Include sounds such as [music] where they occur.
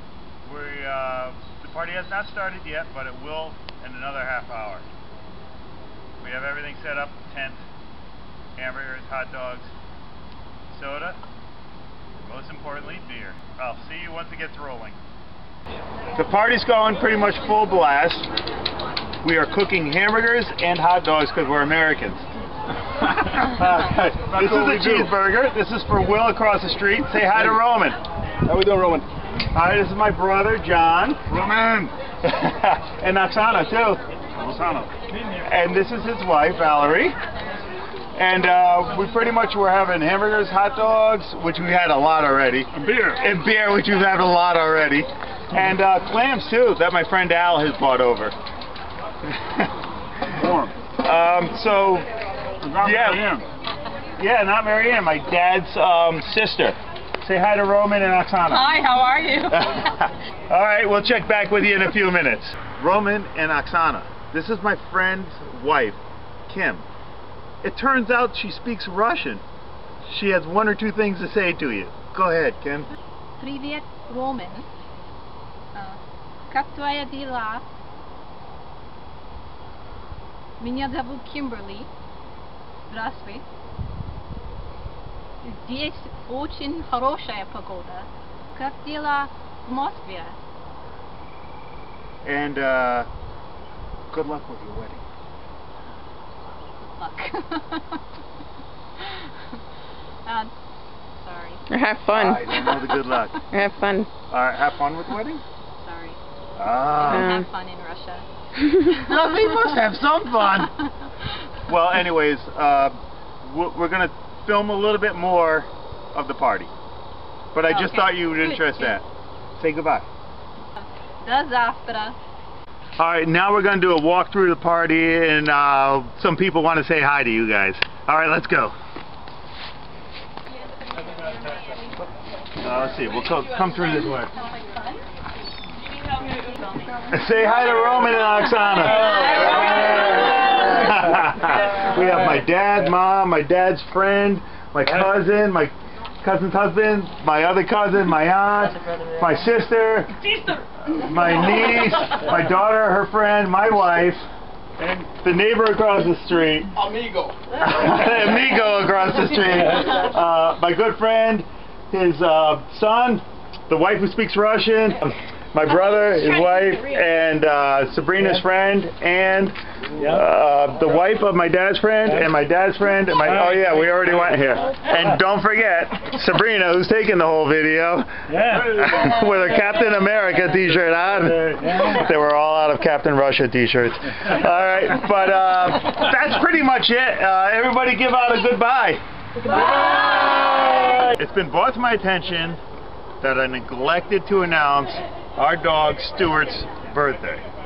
We, uh, the party has not started yet, but it will in another half hour. We have everything set up, tent, hamburgers, hot dogs, soda, most importantly, beer. I'll see you once it gets rolling. The party's going pretty much full blast. We are cooking hamburgers and hot dogs because we're Americans. Uh, [laughs] this is a cheeseburger. This is for Will across the street. Say hi to Roman. How we doing, Roman? Hi, this is my brother, John. Roman! [laughs] and Oksana, too. Oksana. And this is his wife, Valerie. And uh, we pretty much were having hamburgers, hot dogs, which we had a lot already. And beer. And beer, which we've had a lot already. And uh, clams, too, that my friend Al has brought over. [laughs] Warm. um, so, yeah. Yeah, not Mary Ann, my dad's um, sister. Say hi to Roman and Oksana. Hi, how are you? [laughs] All right, we'll check back with you in a few minutes. Roman and Oksana. This is my friend's wife, Kim. It turns out she speaks Russian. She has one or two things to say to you. Go ahead, Kim. Привет, Roman. Как твои дела? Меня зовут Кимберли. Здравствуй. Здесь очень хорошая погода. Как дела в Москве? And uh, good luck with your wedding. Luck. [laughs] uh, sorry. Have fun. I don't know the good luck. [laughs] have fun. All right, have fun with the wedding? Sorry. Ah. Uh. have fun in Russia. [laughs] no, we must have some fun well, anyways, uh, we're going to film a little bit more of the party. But I just okay. thought you would interest good, good. that. Say goodbye. Da zaspera. All right, now we're going to do a walk through the party, and uh, some people want to say hi to you guys. All right, let's go. Uh, let's see, we'll co come through this way. Say hi to Roman and Oksana we have my dad, mom, my dad's friend, my cousin, my cousin's husband, my other cousin, my aunt, my sister, my niece, my daughter, her friend, my wife, And the neighbor across the street, amigo. [laughs] amigo across the street, [laughs] uh, my good friend, his uh, son, the wife who speaks Russian, my brother, his wife, and uh, Sabrina's friend, and uh, the wife of my dad's friend, and my dad's friend, and my oh yeah, we already went here. And don't forget Sabrina, who's taking the whole video, Yeah. [laughs] with her Captain America T-shirt on. They were all out of Captain Russia T-shirts. All right, but uh, that's pretty much it. Uh, everybody, give out a goodbye. It's been brought to my attention that I neglected to announce our dog Stuart's birthday.